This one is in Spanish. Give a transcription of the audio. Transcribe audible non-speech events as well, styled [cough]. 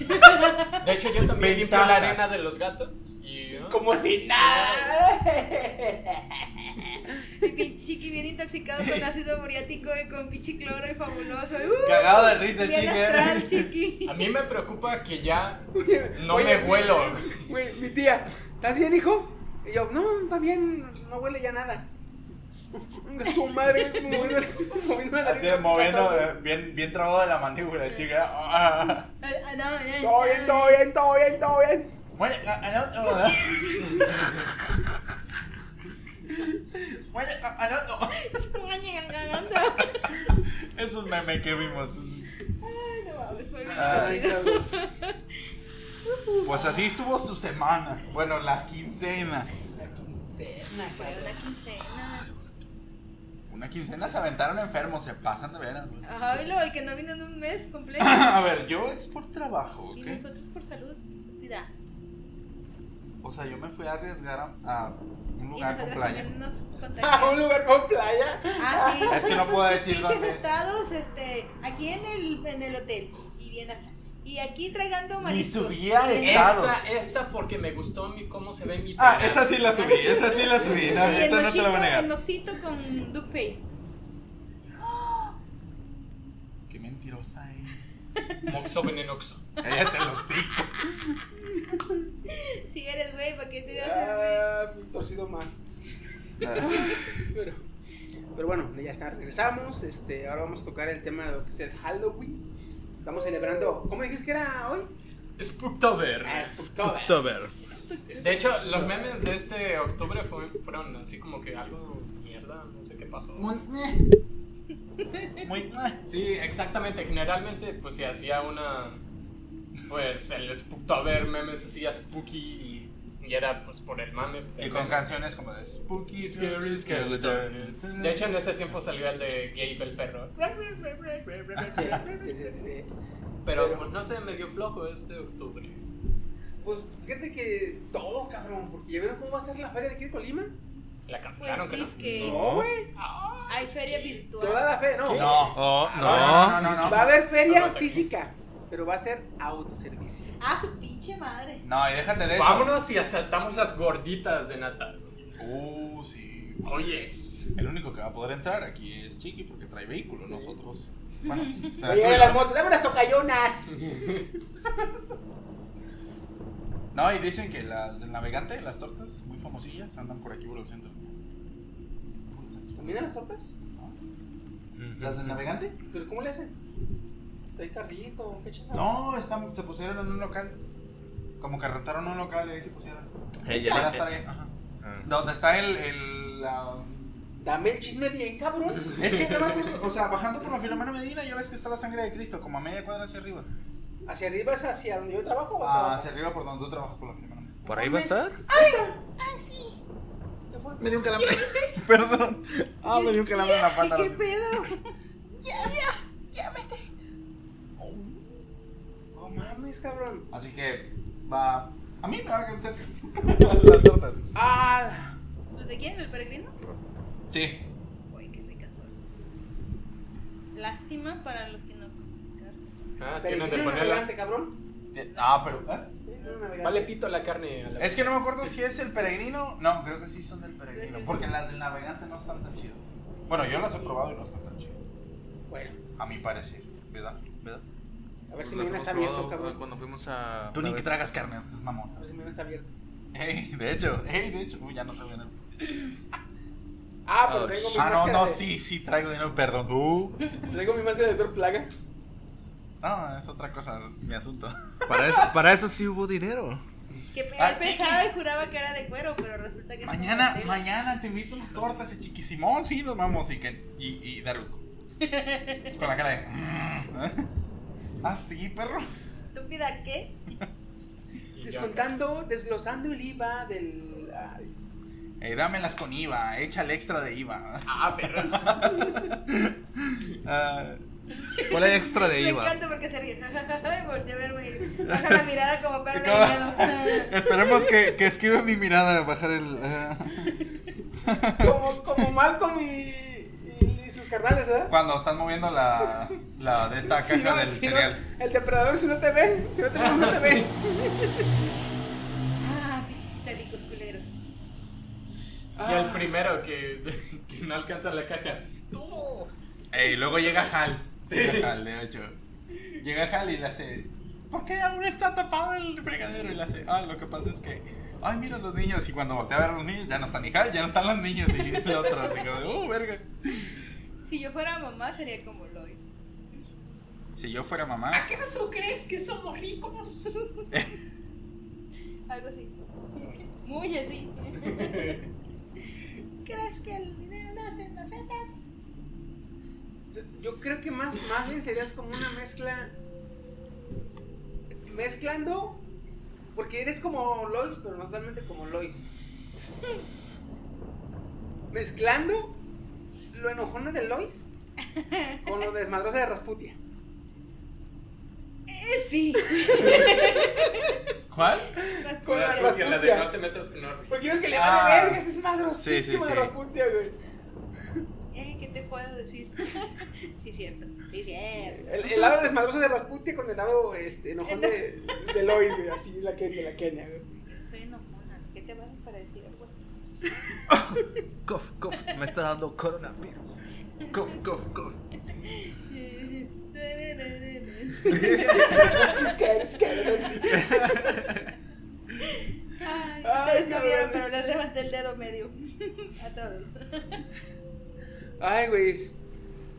De hecho, yo también limpio la Ventajas. arena de los gatos y... ¿no? Como si nada. Mi pinche chiqui bien intoxicado con ácido muriático y con pinche cloro y fabuloso. ¡Uh! Cagado de risa, ¿eh? Bien chica. [laughs] [laughs] astral, chiqui. A mí me preocupa que ya no me vuelo. Güey, mi tía, ¿estás bien, hijo? Y yo, no, está bien, no huele ya nada. Su madre, [laughs] moviendo, moviendo la Así nariz, ¿qué pasó, moviendo, güey? eh, bien, bien trabado de la mandíbula, chica. Ah. Ah, ah, no, ah, Todo bien, ah. todo bien, todo bien, todo bien. Bueno, ah, ah, no, ah. Bueno, ah, ah, no, no. No [laughs] me llegan ganando. Es un meme que vimos. Ay, no mames, fue bien. Ah. Ay, Pues así estuvo su semana. Bueno, la quincena. Una quincena. Una quincena se aventaron enfermos, se pasan de veras. güey. [clears throat] Ay, lo, el que no vino en un mes [laughs] completo. A ver, yo es por trabajo, Y Ah, ¿ok? nosotros por salud, estúpida. O sea, yo me fui a arriesgar a, a un Y lugar con nosotras playa. también [laughs] nos A un contagiamos. lugar con playa. Ah, sí. Es que no puedo decir Pinches dónde es. estados, este, aquí en el, en el hotel. Y bien así. Y aquí tragando mariscos. subía Y en- estados. Esta, esta porque me gustó mi, cómo se ve mi Ah, pelo. esa sí la subí, esa sí la subí. No, y el esa no te mochito, la voy a el negar. moxito con duckface. Qué mentirosa es. Moxo venenoxo. Cállate los hocico. Si eres güey, ¿para qué te haces güey? Ah, torcido más. [laughs] Pero, pero bueno, ya está, regresamos. Este, ahora vamos a tocar el tema de lo que es el Halloween. Estamos celebrando. ¿Cómo dijiste que era hoy? Spooktober. Spooktober. October. Ah, De hecho, los memes de este octubre fue- fueron así como que algo mierda, no sé qué pasó. Muy. Sí, exactamente. Generalmente, pues se hacía una. Pues el Spooktober memes hacía spooky y, y era pues por el mame. Y el con meme. canciones como de Spooky, Scary, Skeleton. De hecho, en ese tiempo salió el de Gabe el perro. Sí, [laughs] sí, sí, sí. Pero pues, no sé, me dio flojo este octubre. Pues fíjate que todo, cabrón. Porque ya vieron cómo va a estar la feria de aquí de Colima. La cancelaron, Pues, creo. es que No, güey. hay feria virtual. Toda la feria, no. No. Oh, No, no, no, no. no, no. Va a haber feria Aguanta. física, pero va a ser autoservicio. Ah, su pinche madre. No, y déjate de eso. Vámonos y asaltamos las gorditas de Natal. Uh, sí. Oyes. El único que va a poder entrar aquí es Chiqui porque trae vehículo. Nosotros. [laughs] Bueno, será Oye, la tuyo. moto, dame unas tocayonas. No, y dicen que las del navegante, las tortas muy famosillas, andan por aquí por el centro. ¿Combinan las sopas? ¿Las del navegante? ¿Pero cómo le hacen? ¿Trae carrito? ¿Qué chingada? No, están, se pusieron en un local. Como que rentaron un local y ahí se pusieron. Para estar bien. Ajá. Donde está el. el la- Dame el chisme bien, cabrón. [laughs] Es que no me acuerdo. O sea, bajando por la Filomena Medina, ya ves que está la sangre de Cristo, como a media cuadra hacia arriba. ¿Hacia arriba es hacia donde yo trabajo o hacia Ah, abajo? hacia arriba por donde tú trabajas por la Filomena Medina. ¿Por ahí va a estar? Ah, ¿Qué fue? Me dio un calambre. [laughs] Perdón. Ah, me dio un calambre en la [laughs] pata. ¿Qué pedo? Oh, mames, cabrón. Así que va. A mí me va a cansar [laughs] las tortas. ¡Ah! ¿Los de quién? ¿El peregrino? Sí. Uy, qué ricas tortas. Lástima para los que no comen carne. Ah, Pero tienen de hicieron ponerla. navegante, cabrón. Ah, pero. ¿eh? Hicieron navegante. Vale pito la carne. a la- Es que no me acuerdo si es el peregrino. No, creo que sí son del peregrino. Porque las del navegante no están tan chidas. Bueno, yo las he probado y no están tan chidas. Bueno, A mi parecer, ¿verdad? ¿Verdad? Ah, a ver si mañana está abierto, cabrón. Cuando fuimos a. Tú ni a que ver- tragas carne antes, A mamón. ver si mañana está abierto. Ey, de hecho, ey, de hecho. Uy, ya no traigo dinero. Ah, pero Ah, tengo mi Ah, no, máscara no, de- sí, sí, traigo dinero, perdón. Uh. Tengo mi máscara de Doctor Plaga. No, es otra cosa, mi asunto. Para eso, para eso sí hubo dinero. Que pe- Ah, él pensaba y juraba que era de cuero, pero resulta que es como Mañana, de tela. [laughs] mañana te invito unas tortas de Chiquisimón, sí, nos vamos y, que- y, y Daruco. Con la cara de. "Mm". Ah, sí, perro. ¿Estúpida qué? Y ya, Descontando, desglosando el IVA del. ay, Eh, dámelas con IVA, échale extra de IVA. Ah, [laughs] perro. Ah, ¿Cuál es extra de Me IVA? encanta porque se ríe. [laughs] Ay, volteé a ver, güey. [laughs] Baja la mirada como perro Acaba- regañado. Esperemos que, que esquive mi mirada, bajar el. ah. Como, como Malcolm y, y- y sus carnales, ¿eh? Cuando están moviendo la, la de esta caja [laughs] Si no- del si no- cereal. el depredador, si no te ve, si no te ve, no [laughs] te ve. [laughs] Ah, pinches itálicos culeros. Y el primero que, [laughs] que no alcanza la caja. Eh, Y luego llega Hal. Sí. Llega Hal, de hecho. Llega Hal y le hace. ¿Por qué aún está tapado el fregadero? Y le hace. Ah, lo que pasa es que. Ay, mira los niños. Y cuando voltea a ver a los niños, ya no están ni Hal, ya no están los niños. Y el otro así como de, uh, verga. Si yo fuera mamá, sería como Lloyd. Si yo fuera mamá. ¿Acaso crees que somos ricos? Algo así. [laughs] [laughs] Muy así. ¿Crees que el dinero nace en macetas? Yo creo que más, más bien serías como una mezcla. Mezclando. Porque eres como Lois, pero no totalmente como Lois. Mezclando lo enojona de Lois con lo desmadrosa de Rasputia. Eh, sí. ¿Cuál? Con la Rasputia, la de no Rasputia. te metas con Orri. Porque es que le Ah. vale verga, es desmadrosísimo Sí, sí, de sí. Rasputia, güey. Eh, ¿Qué te puedo decir? [laughs] sí, cierto. Sí, cierto. El, el lado desmadroso de Rasputia con el lado este, enojón de, de Lois, güey. Así de la, que- de la Kenia, güey. Soy enojona. ¿Qué te vas para decir algo así? [laughs] Cof, cof, me está dando coronavirus. Cof, cof, cof. Es que, es que, güey. Ay, Ay, ustedes no cabrón. vieron, pero les levanté el dedo medio [laughs] a todos. Ay, güey. es-